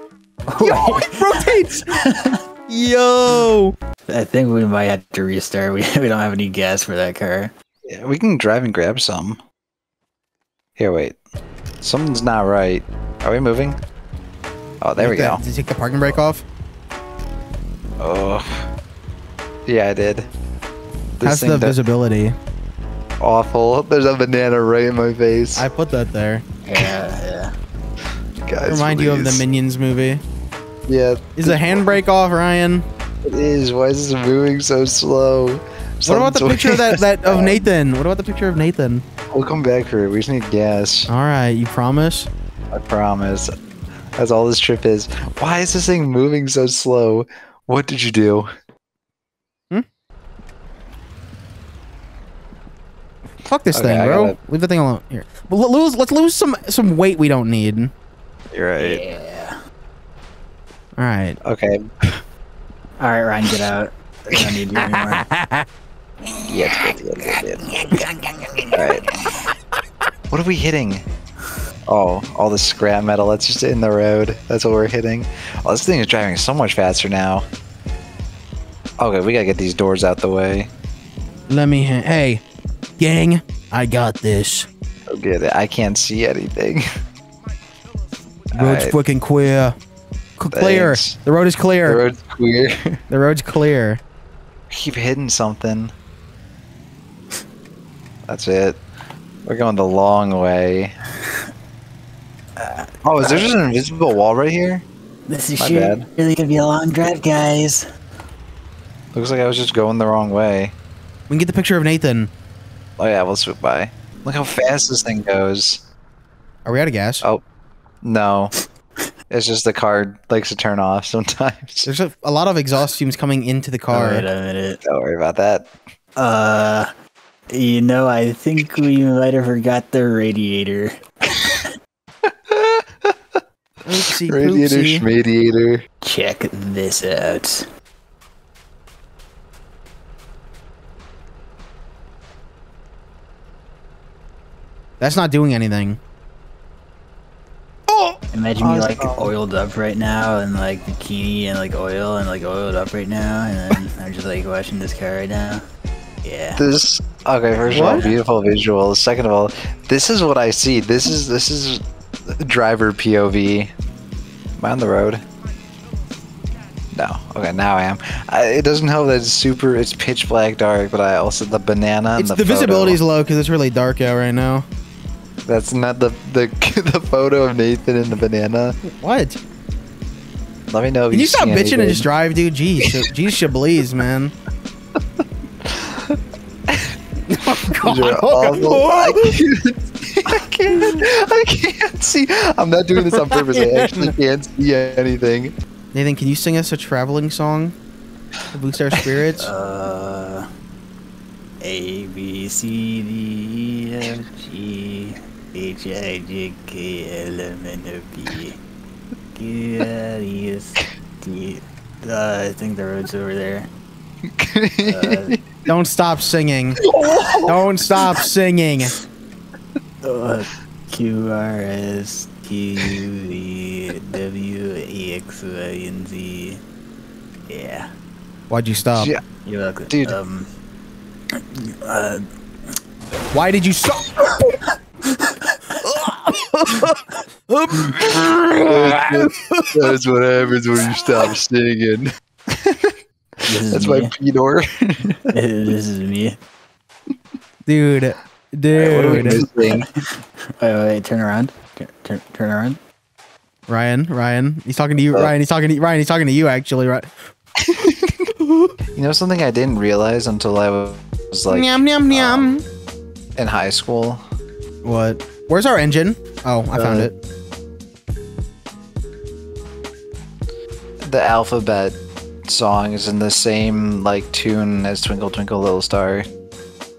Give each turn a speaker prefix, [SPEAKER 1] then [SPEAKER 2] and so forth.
[SPEAKER 1] Yo, it rotates! Yo!
[SPEAKER 2] I think we might have to restart. We, we don't have any gas for that car.
[SPEAKER 3] yeah. We can drive and grab some. Here, wait. Something's not right. Are we moving? Oh, there we
[SPEAKER 1] Take
[SPEAKER 3] go.
[SPEAKER 1] Did you take the parking brake off?
[SPEAKER 3] Oh. Yeah, I did. This
[SPEAKER 1] How's the visibility?
[SPEAKER 3] awful. There's a banana right in my face.
[SPEAKER 1] I put that there.
[SPEAKER 2] Yeah, yeah.
[SPEAKER 3] Guys,
[SPEAKER 1] Remind you of the. Minions movie.
[SPEAKER 3] Yeah,
[SPEAKER 1] Is the handbrake off, Ryan?
[SPEAKER 3] it is. Why is this moving so slow?
[SPEAKER 1] What about the picture of that, that of Nathan? What about the picture of Nathan?
[SPEAKER 3] We'll come back for it. We just need gas.
[SPEAKER 1] All right, you promise?
[SPEAKER 3] I promise. That's all this trip is. Why is this thing moving so slow? What did you do?
[SPEAKER 1] Fuck this
[SPEAKER 3] Okay,
[SPEAKER 1] thing,
[SPEAKER 3] I
[SPEAKER 1] bro.
[SPEAKER 3] gotta-
[SPEAKER 1] Leave the thing alone. Here, well, lose. Let's lose some some weight we don't need.
[SPEAKER 3] You're right.
[SPEAKER 2] Yeah.
[SPEAKER 1] All right.
[SPEAKER 3] Okay.
[SPEAKER 2] All right, Ryan, get out. I don't need you anymore.
[SPEAKER 3] Yeah, it's good. Good. Alright. What are we hitting? Oh, all the scrap metal that's just in the road. That's what we're hitting. Oh, this thing is driving so much faster now. Okay, we gotta get these doors out the way.
[SPEAKER 1] Let me. Ha- hey, gang, I got this.
[SPEAKER 3] Oh, good. I can't see anything.
[SPEAKER 1] Road's
[SPEAKER 3] Alright.
[SPEAKER 1] fucking queer. C- clear.
[SPEAKER 3] Thanks.
[SPEAKER 1] The road is clear.
[SPEAKER 3] The road's queer.
[SPEAKER 1] The road's clear.
[SPEAKER 3] Keep hitting something. That's it. We're going the long way. Oh, is there just an invisible wall right here?
[SPEAKER 2] This is
[SPEAKER 3] My
[SPEAKER 2] sure
[SPEAKER 3] bad.
[SPEAKER 2] really gonna be a long drive, guys.
[SPEAKER 3] Looks like I was just going the wrong way.
[SPEAKER 1] We can get the picture of Nathan.
[SPEAKER 3] Oh yeah, we'll swoop by. Look how fast this thing goes.
[SPEAKER 1] Are we out of gas?
[SPEAKER 3] Oh, no. It's just the car likes to turn off sometimes.
[SPEAKER 1] There's a, a lot of exhaust fumes coming into the car.
[SPEAKER 2] wait a minute.
[SPEAKER 3] Don't worry about that.
[SPEAKER 2] Uh, you know, I think we might have forgot the radiator.
[SPEAKER 1] Oopsie
[SPEAKER 3] Radiator
[SPEAKER 1] poopsie.
[SPEAKER 2] Check this out.
[SPEAKER 1] That's not doing anything. Oh!
[SPEAKER 2] Imagine me like
[SPEAKER 3] Awesome.
[SPEAKER 2] oiled up right now and like bikini and like oil and like oiled up right now and then I'm just like watching this car right now. Yeah.
[SPEAKER 3] This okay. First of all, beautiful visuals. Second of all, this is what I see. This is this is driver POV. Am I on the road? No. Okay, now I am. I, it doesn't help that it's super. It's pitch black dark, but I also the banana. And
[SPEAKER 1] It's
[SPEAKER 3] the,
[SPEAKER 1] the, visibility's
[SPEAKER 3] photo.
[SPEAKER 1] low because it's really dark out right now.
[SPEAKER 3] That's not the the the photo of Nathan and the banana.
[SPEAKER 1] What?
[SPEAKER 3] Let me know. If
[SPEAKER 1] Can you stop bitching
[SPEAKER 3] anything.
[SPEAKER 1] and just drive, dude? Jeez, sh- jeez, Chablis, man. God.
[SPEAKER 3] These are awful. I can't, I can't. I can't see. I'm not doing this on purpose. I actually can't see anything.
[SPEAKER 1] Nathan, can you sing us a traveling song to boost our spirits?
[SPEAKER 2] Uh, A B C D E F G H I J K L M N O P Q R E S T. Uh, I think the road's over there. Uh,
[SPEAKER 1] Don't stop singing. Don't stop singing.
[SPEAKER 2] uh, Q R S T U V W E X Y and Z. Yeah,
[SPEAKER 1] Why'd you stop?
[SPEAKER 3] Yeah.
[SPEAKER 2] you're welcome.
[SPEAKER 3] Dude.
[SPEAKER 2] Um, uh,
[SPEAKER 1] Why did you stop?
[SPEAKER 3] That's what happens when you stop singing.
[SPEAKER 2] this
[SPEAKER 3] That's
[SPEAKER 2] me.
[SPEAKER 3] my Peter.
[SPEAKER 2] this is me.
[SPEAKER 1] Dude.
[SPEAKER 3] What are we
[SPEAKER 1] Dude.
[SPEAKER 2] Wait, wait, wait, turn around. Turn, turn, turn around.
[SPEAKER 1] Ryan, Ryan. He's talking to you. Ryan, he's talking to Ryan, he's talking to you actually, right?
[SPEAKER 3] You know something I didn't realize until I was like
[SPEAKER 1] Nyam nyam
[SPEAKER 3] um, in high school.
[SPEAKER 1] What? Where's our engine? Oh, I found
[SPEAKER 3] Uh,
[SPEAKER 1] it.
[SPEAKER 3] The alphabet song is in the same like tune as Twinkle Twinkle Little Star.